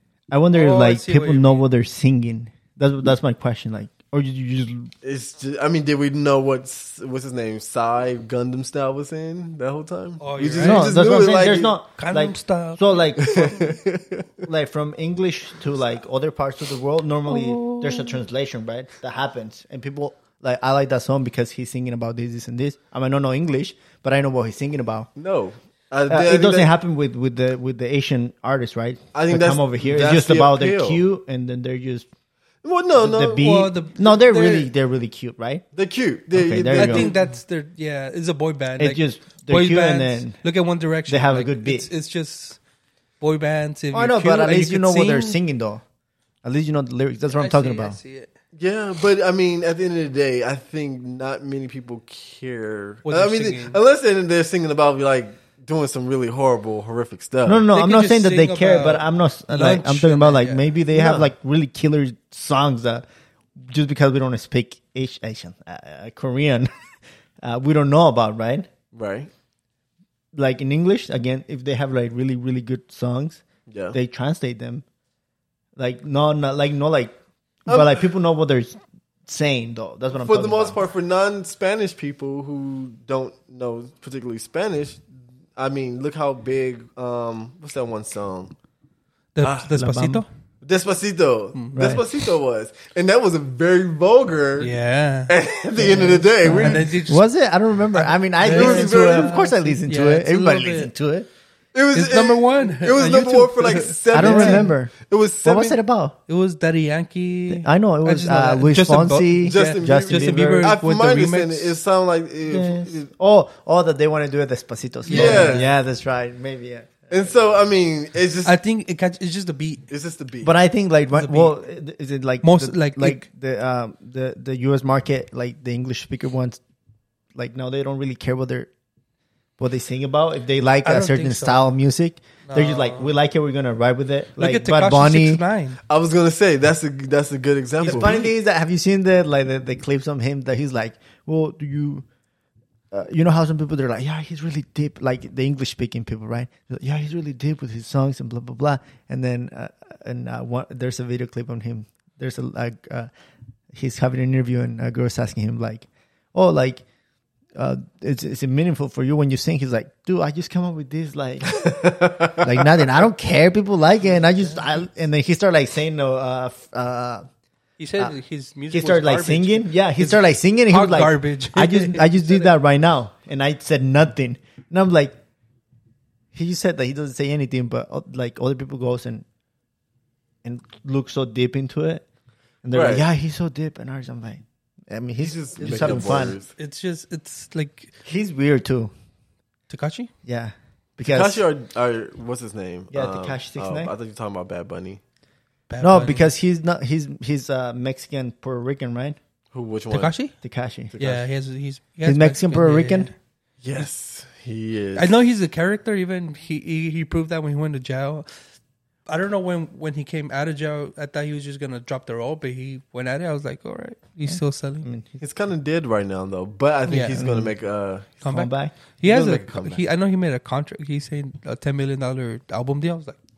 I wonder if Oh, I like see what people you know what they're singing. That's that's my question. Like, or you, you just It's just, I mean, did we know what's what's his name? Psy Gundam style was in that whole time? Oh, We you're right. we no, that's knew what I'm it, saying. like, There's not Gangnam like Style. so like from, like from English to like other parts of the world. Normally there's a translation, right? That happens, and people like I like that song because he's singing about this, this, and this. I mean, I don't know English, but I know what he's singing about. No. I, Uh, I it think doesn't that- happen with with the with the Asian artists, right? I think that that's- come over here. It's that's just the about they're appeal. cute, and then they're just Well, no, no. the beat. well, the- no, they're, they're- really they're really cute, right? They're cute. They, Okay, there they- I you go. think that's their yeah. It's a boy band. It like, just- they're boy cute and bands- then look at One Direction. they have a like, good beat. It's, it's just boy bands. If Oh, I you're know, cute but at and least you can know what they're sing. singing, though. At least you know the lyrics. That's what I'm I talking see, I about. see it. Yeah, but I mean, at the end of the day, I think not many people care. What I they're mean, singing. unless they're, they're singing about like doing some really horrible, horrific stuff. No, no, They no. I'm could not just saying that they sing care, about but I'm not like lunch I'm talking about and- like yeah. maybe they have No. like really killer songs that just because we don't speak Ash- Asian uh, uh, Korean, uh, we don't know about, right? right? Like in English, again, if they have like really really good songs, Yeah. they translate them. Like no, not like no, like but like people know what they're saying though. That's what I'm Oh. for the talking most about. part, for non-Spanish people who don't know particularly Spanish, I mean, look how big. Um, what's that one song? The, Ah, Bamba. Despacito. Despacito. right. Despacito was, and that was a very vulgar. Yeah. At the end of the day, we, And then you just, Was it? I don't remember. I mean, I Yeah. listened to it. Yeah. Of course, I listened Yeah, to it. it's a Everybody little bit. listened to it. it was It's it- number one It was on number YouTube. one for like I seven. don't remember. It was What seven. was it about? It was Daddy Yankee. I know it I was just know uh, that. Luis Justin Bo- Fonsi, Justin Justin, Justin Bieber. Bieber. I, with from the my understanding, remix. it sounded like it, Yes. it- Oh, oh, that they want to do it Despacito. song. Yeah. yeah, that's right. Maybe. Yeah. and so I mean, it's just I think it catch, it's just the beat. it's just the beat. But I think like when, well, is it like Most- the, like, like it- the um the the U.S. market like the English speaker ones, like now they don't really care what they're what they sing about. If they like I a don't certain think so. style of music, they're just like, we like it, we're gonna ride with it. Look like at Takashi Six Nine. I was gonna say that's a that's a good The example. funny thing is that have you seen the like the, the clips of him that he's like, well, do you, uh, you know how some people they're like, yeah, he's really deep, like the English speaking people, right? They're like, yeah, he's really deep with his songs and blah blah blah. And then uh, and uh, one, there's a video clip on him. There's a like uh, he's having an interview and a girl's asking him like, oh, like. Uh, it's it's meaningful for you when you sing. He's like, dude, I just come up with this like like nothing. I don't care. People like it, and I just I, and then he started like saying no. Uh, f- uh, He said his he music. started like was garbage. singing. Yeah, he started like singing. And he hot was like, garbage. I just, I just did that right now, and I said nothing. And I'm like, he just said that he doesn't say anything, but uh, like other people goes and and look so deep into it, and they're Right. like, yeah, he's so deep, and ours, I'm like, I mean, he's, just just, making having up fun. words. It's just it's like He's weird too. Takashi. Yeah, because Takashi or, or what's his name? Um, oh, Yeah, Tekashi 6ix9ine. I thought you were talking about Bad Bunny. Bad no, Bunny. because he's not. He's he's uh, Mexican Puerto Rican, right? Who? Which one? Takashi. Takashi. Yeah, he has, he's he He's has Mexican Puerto yeah, Rican. yeah. Yes, he is. I know he's a character. Even he, he he proved that when he went to jail. I don't know when when he came out of jail. I thought he was just gonna drop the role, but he went at it. I was like, all right, he's still selling. He's kind of dead right now though, but I think Yeah. he's gonna make uh, a. Come Come back. back. He He's has gonna a, make a comeback. he. I know he made a contract. He's saying a ten million dollar album deal. I was like,